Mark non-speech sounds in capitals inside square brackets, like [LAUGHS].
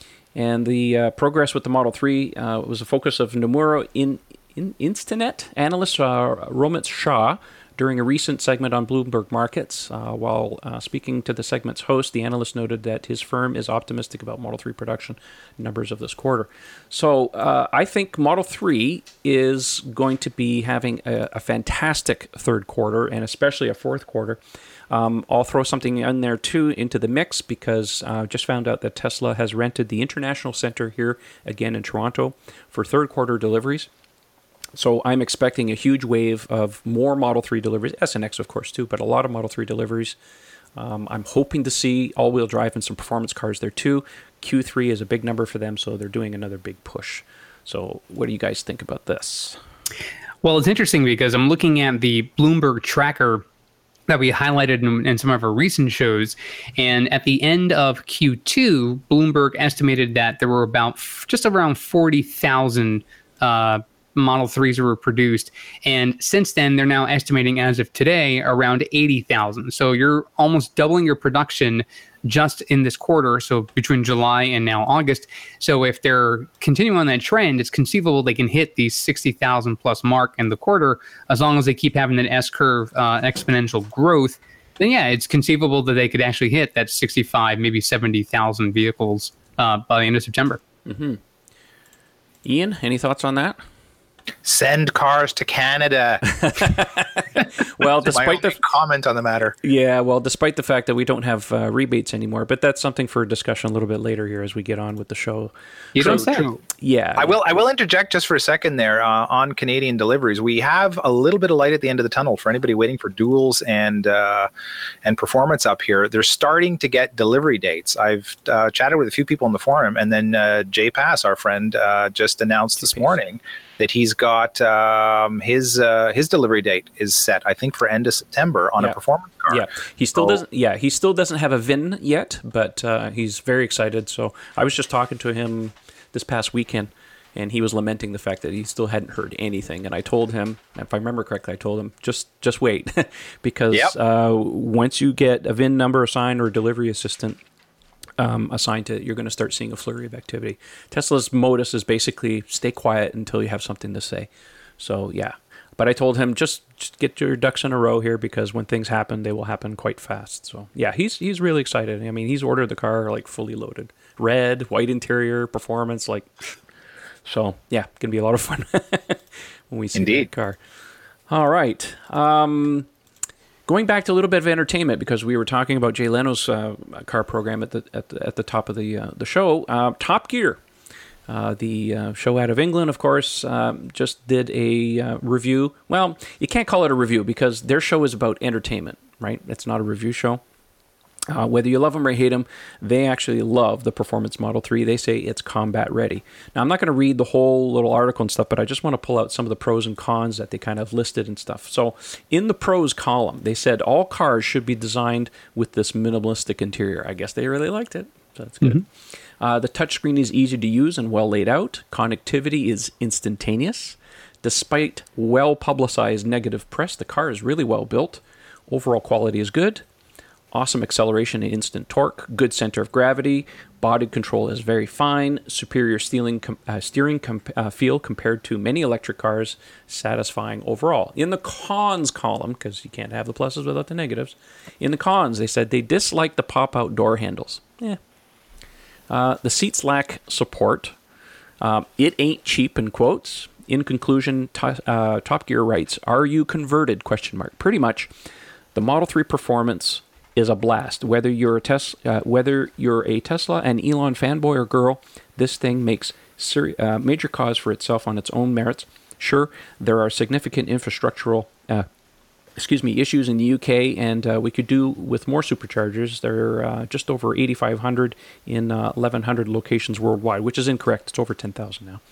and the uh, progress with the Model 3 uh, was a focus of Nomura in, in Instinet analyst uh, Romit Shah during a recent segment on Bloomberg Markets. Uh, while speaking to the segment's host, the analyst noted that his firm is optimistic about Model 3 production numbers of this quarter. So I think Model 3 is going to be having a, a fantastic third quarter and especially a fourth quarter. Um, I'll throw something in there too into the mix because I uh, just found out that Tesla has rented the International Center here again in Toronto for third quarter deliveries. So I'm expecting a huge wave of more Model 3 deliveries, S and X of course too, but a lot of Model 3 deliveries. Um, I'm hoping to see all-wheel drive and some performance cars there too. Q3 is a big number for them, so they're doing another big push. So what do you guys think about this? Well, it's interesting because I'm looking at the Bloomberg tracker that we highlighted in, in, some of our recent shows. And at the end of Q2, Bloomberg estimated that there were about f- just around 40,000 uh, Model 3s were produced. And since then, they're now estimating as of today around 80,000. So you're almost doubling your production just in this quarter. So between July and now August. So if they're continuing on that trend, it's conceivable they can hit the 60,000 plus mark in the quarter as long as they keep having that S curve uh, exponential growth. Then yeah, it's conceivable that they could actually hit that 65, maybe 70,000 vehicles uh, by the end of September. Mm-hmm. Ian, any thoughts on that? Send cars to Canada. [LAUGHS] well, despite the comment on the matter. Yeah, well, despite the fact that we don't have uh, rebates anymore, but that's something for discussion a little bit later here as we get on with the show. You don't say. Yeah, I will. I will interject just for a second there uh, on Canadian deliveries. We have a little bit of light at the end of the tunnel for anybody waiting for duals and uh, and performance up here. They're starting to get delivery dates. I've uh, chatted with a few people in the forum, and then uh, Jay Pass, our friend, uh, just announced this morning that he's got um, his uh, his delivery date is set. I think for end of September on yeah. a performance car. Yeah, he still so, doesn't. Yeah, he still doesn't have a VIN yet, but uh, he's very excited. So I was just talking to him this past weekend, and he was lamenting the fact that he still hadn't heard anything. And I told him, if I remember correctly, I told him just just wait, [LAUGHS] because yep. uh, once you get a VIN number assigned or a delivery assistant um, assigned to it, you're going to start seeing a flurry of activity. Tesla's modus is basically stay quiet until you have something to say. So yeah, but I told him just, just get your ducks in a row here because when things happen, they will happen quite fast. So yeah, he's he's really excited. I mean, he's ordered the car like fully loaded, red, white interior, performance, like. So yeah, gonna be a lot of fun [LAUGHS] when we see Indeed. that car. All right. Um, Going back to a little bit of entertainment because we were talking about Jay Leno's uh, car program at the at the, at the top of the uh, the show. Uh, Top Gear, uh, the uh, show out of England, of course, um, just did a review. Well, you can't call it a review because their show is about entertainment, right? It's not a review show. Uh, whether you love them or hate them, they actually love the Performance Model 3. They say it's combat ready. Now, I'm not going to read the whole little article and stuff, but I just want to pull out some of the pros and cons that they kind of listed and stuff. So, in the pros column, they said all cars should be designed with this minimalistic interior. I guess they really liked it. So that's good. Mm-hmm. Uh, the touchscreen is easy to use and well laid out. Connectivity is instantaneous. Despite well publicized negative press, the car is really well built. Overall quality is good awesome acceleration and instant torque, good center of gravity, body control is very fine, superior steering, com- uh, steering com- uh, feel compared to many electric cars, satisfying overall. In the cons column, because you can't have the pluses without the negatives, in the cons, they said they dislike the pop out door handles. Yeah. Uh, the seats lack support. Um, it ain't cheap in quotes. In conclusion, uh, Top Gear writes, "Are you converted?" Question mark. Pretty much. The Model 3 performance is a blast. Whether you're a Tesla, uh, whether you're a Tesla and Elon fanboy or girl, this thing makes seri- uh, major cause for itself on its own merits. Sure, there are significant infrastructural, uh, excuse me, issues in the UK, and uh, we could do with more superchargers. There are uh, just over 8,500 in 1,100 uh, locations worldwide, which is incorrect. It's over 10,000 now.